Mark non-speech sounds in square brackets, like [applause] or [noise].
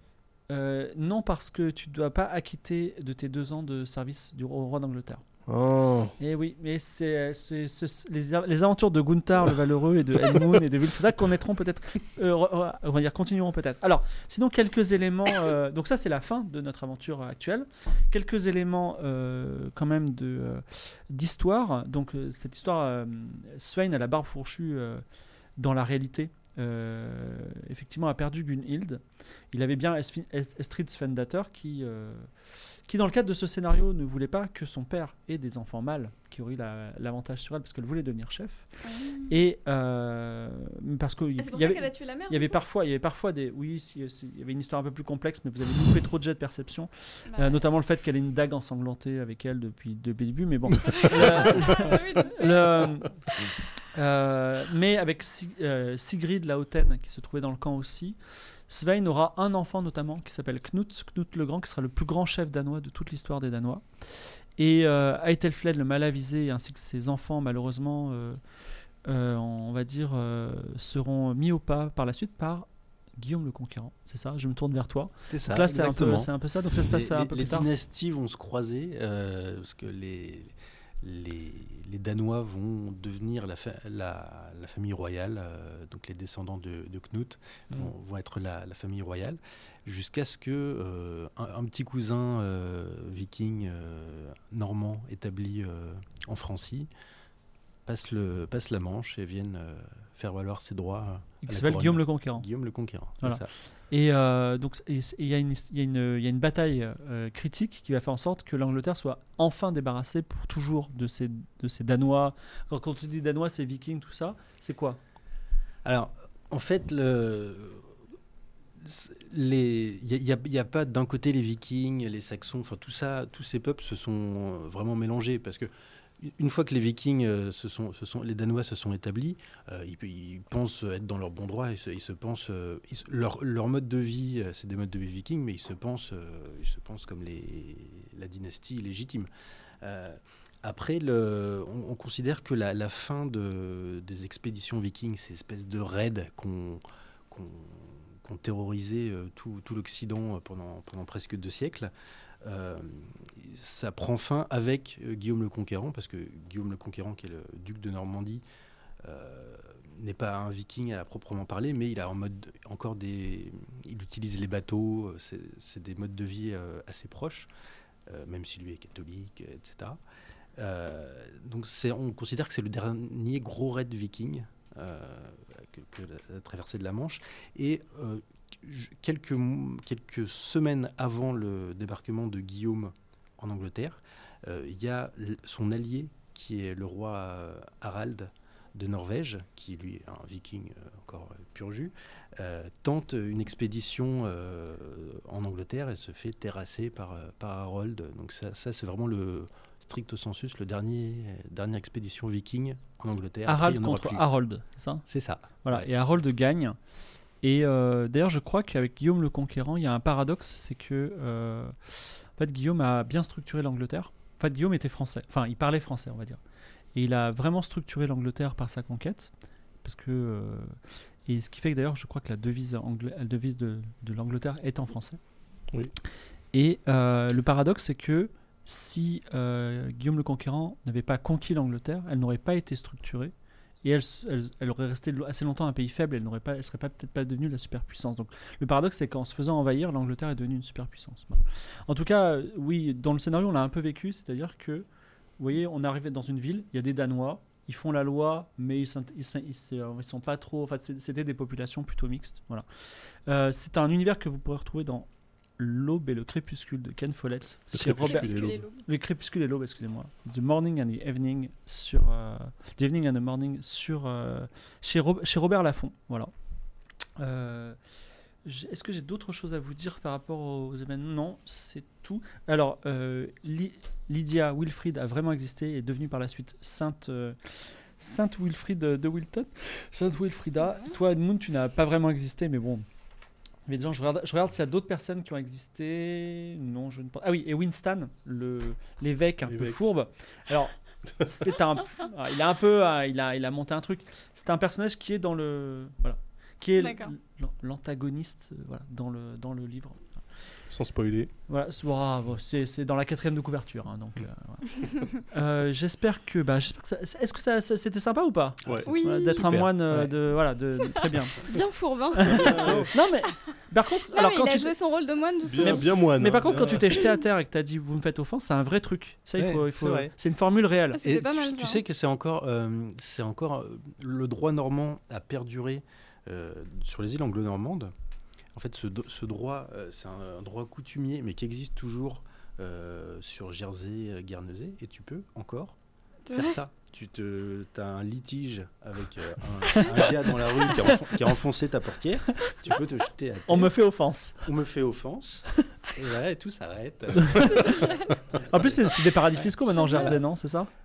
Euh, non, parce que tu ne dois pas acquitter de tes deux ans de service du au roi d'Angleterre. Oh. Et Eh oui, mais c'est euh, c'est- c'est- les, a- les aventures de Gunther le Valeureux et de Edmund et de Wilfrida connaîtront peut-être, euh, re- re- on va dire continueront peut-être. Alors, sinon quelques éléments. euh, donc ça, c'est la fin de notre aventure euh, actuelle. Quelques éléments euh, quand même de euh, d'histoire. Donc euh, cette histoire, euh, Swain a la barbe fourchue euh, dans la réalité. euh, effectivement, a perdu Gunhild. Il avait bien Esfi- Es- Estrid Svendater qui euh, qui dans le cadre de ce scénario ne voulait pas que son père ait des enfants mâles qui auraient eu la- l'avantage sur elle parce qu'elle voulait devenir chef et euh, parce que Mm. Ah, c'est pour il y ça avait- qu'elle a tué la mère il y avait parfois il y avait parfois des oui si- si- il y avait une histoire un peu plus complexe mais vous avez loupé trop de jets de perception Bah, Euh, notamment le fait qu'elle ait une dague ensanglantée avec elle depuis, depuis le début mais bon [laughs] oui, donc c'est- le- euh, mais avec Si- euh, Sigrid la Hautaine qui se trouvait dans le camp aussi, Svein aura un enfant notamment qui s'appelle Knut, Knut le Grand, qui sera le plus grand chef danois de toute l'histoire des Danois. Et euh, Aethelflaed le mal avisé ainsi que ses enfants malheureusement, euh, euh, on va dire, euh, seront mis au pas par la suite par Guillaume le Conquérant. C'est ça, je me tourne vers toi. C'est ça. Donc là c'est un, peu- exactement. c'est un peu ça, donc ça se passe les, un les- peu les plus tard. dynasties vont se croiser euh, parce que les, les, les Danois vont devenir la, fa- la, la famille royale, euh, donc les descendants de, de Knut Mm. vont, vont être la, la famille royale, jusqu'à ce que euh, un, un petit cousin euh, viking euh, normand établi euh, en Francie passe, le, passe la Manche et vienne euh, faire valoir ses droits. euh, Qui à Ah, la s'appelle couronne. Guillaume le Conquérant. Guillaume le Conquérant. c'est Voilà. ça. Et euh, donc, et c- et il y, a une his- il y a une- il y a une bataille euh, critique qui va faire en sorte que l'Angleterre soit enfin débarrassée pour toujours de ces, de ces Danois. Quand, quand tu dis Danois, c'est Vikings, tout ça. C'est quoi Alors, en fait, le... les... il n'y a, il y a pas d'un côté les Vikings, les Saxons, enfin tout ça, tous ces peuples se sont euh, vraiment mélangés parce que une fois que les Vikings euh, se sont, se sont- les Danois se sont établis, euh, ils, ils pensent être dans leur bon droit, ils se, ils se pensent, euh, ils se- leur, leur mode de vie, euh, c'est des modes de vie vikings, mais ils se pensent, euh, ils se pensent comme les, la dynastie légitime. Euh, après, le- on, on considère que la, la fin de- des expéditions vikings, ces espèces de raids qu'on qu'on- qu'ont terrorisé euh, tout, tout l'Occident euh, pendant, pendant presque deux siècles, euh, ça prend fin avec euh, Guillaume le Conquérant, parce que Guillaume le Conquérant, qui est le duc de Normandie, euh, n'est pas un viking à proprement parler, mais il a en mode encore des, il utilise les bateaux, euh, c'est c'est des modes de vie euh, assez proches, euh, même si lui est catholique, euh, etc. Euh, donc c'est- on considère que c'est le dernier gros raid viking euh, que, que la, la traversée de la Manche. Et euh, ju- quelques, m- quelques semaines avant le débarquement de Guillaume en Angleterre, euh, il y a l- son allié qui est le roi euh, Harald de Norvège, qui lui est un viking euh, encore euh, pur jus, euh, tente une expédition euh, en Angleterre et se fait terrasser par, euh, par Harold. Donc ça, ça, c'est vraiment le stricto sensus, le dernier euh, dernière expédition viking en Angleterre. Après, il Harald y en aura contre plus. Harold, c'est ça C'est ça. Voilà, Ouais. et Harold gagne. Et euh, d'ailleurs, je crois qu'avec Guillaume le Conquérant, il y a un paradoxe, c'est que euh, en fait, Guillaume a bien structuré l'Angleterre. En fait, Guillaume était français, enfin, il parlait français, on va dire. Et il a vraiment structuré l'Angleterre par sa conquête. Parce que, euh, et ce qui fait que d'ailleurs, je crois que la devise, angla- la devise de, de l'Angleterre est en français. Oui. Et euh, le paradoxe, c'est que si euh, Guillaume le Conquérant n'avait pas conquis l'Angleterre, elle n'aurait pas été structurée. Et elle, s- elle- elle aurait resté lo- assez longtemps un pays faible, elle n'aurait pas, elle serait pas peut-être pas devenue la superpuissance. Donc le paradoxe, c'est qu'en se faisant envahir, l'Angleterre est devenue une superpuissance. Bon. En tout cas, euh, oui, dans le scénario, on l'a un peu vécu, c'est-à-dire que, vous voyez, on arrivait dans une ville, il y a des Danois, ils font la loi, mais ils, s'int- ils, s'in- ils se- ils sont pas trop. Enfin, c'est- c'était des populations plutôt mixtes. Voilà. Euh, c'est un univers que vous pourrez retrouver dans L'aube et le crépuscule de Ken Follett. Le chez Robert- Crépuscule. Crépuscule et l'aube. l'aube. le crépuscule et l'aube, excusez-moi. The Morning and the Evening sur euh, The Evening and the Morning sur euh, chez, Rob- chez Robert Laffont. Voilà. Euh, j'ai- Est-ce que j'ai d'autres choses à vous dire par rapport aux événements Non, c'est tout. Alors, euh, Li- Lydia Wilfrid a vraiment existé et est devenue par la suite sainte. euh, Sainte Wilfrid de Wilton, Sainte Wilfrida. Toi, Edmund, tu n'as pas vraiment existé, mais bon. Mais disons, je regarde, je regarde s'il y a d'autres personnes qui ont existé. Non, je ne pense. Ah oui, et Winston, le l'évêque un peu L'évêque. fourbe. Alors, c'est un, ah, il a un peu, ah, il a, il a monté un truc. C'est un personnage qui est dans le, voilà, qui est D'accord. l'an- l'antagoniste, euh, voilà, dans le dans le livre. Sans spoiler. Voilà, c'est- bravo, c'est c'est dans la quatrième de couverture, hein, donc. euh, [laughs] voilà. Euh, j'espère que, bah, j'espère que ça- est-ce que ça, ça- c'était sympa ou pas Ouais. Oui, Voilà, D'être un Super, moine, euh, ouais. de voilà, de, de- très [laughs] bien. Euh, bien fourbe. hein. non mais, par contre, Non, alors mais quand il a tu, joué son rôle de moine, tout ce Bien, bien moine. mais par Ah, hein. contre quand tu t'es jeté à terre et que t'as dit vous me faites offense, c'est un vrai truc. Ça, il Ouais, faut, il c'est faut- vrai. c'est une formule réelle. Ah, c'était Et pas tu, mal, tu ça, hein. sais que c'est encore, euh, c'est encore euh, le droit normand a perduré euh, sur les îles anglo-normandes. En fait, ce, do- ce droit, euh, c'est un, un droit coutumier, mais qui existe toujours euh, sur Jersey, euh, Guernesey, et tu peux encore C'est faire vrai ça. Tu te, as un litige avec euh, un, un gars dans la rue qui a, enfon- qui a enfoncé ta portière. Tu peux te jeter à terre. On me fait offense. On me fait offense. Et voilà, et [laughs] tout s'arrête. En plus, c'est c'est des paradis fiscaux maintenant, Génial. Jersey, non C'est ça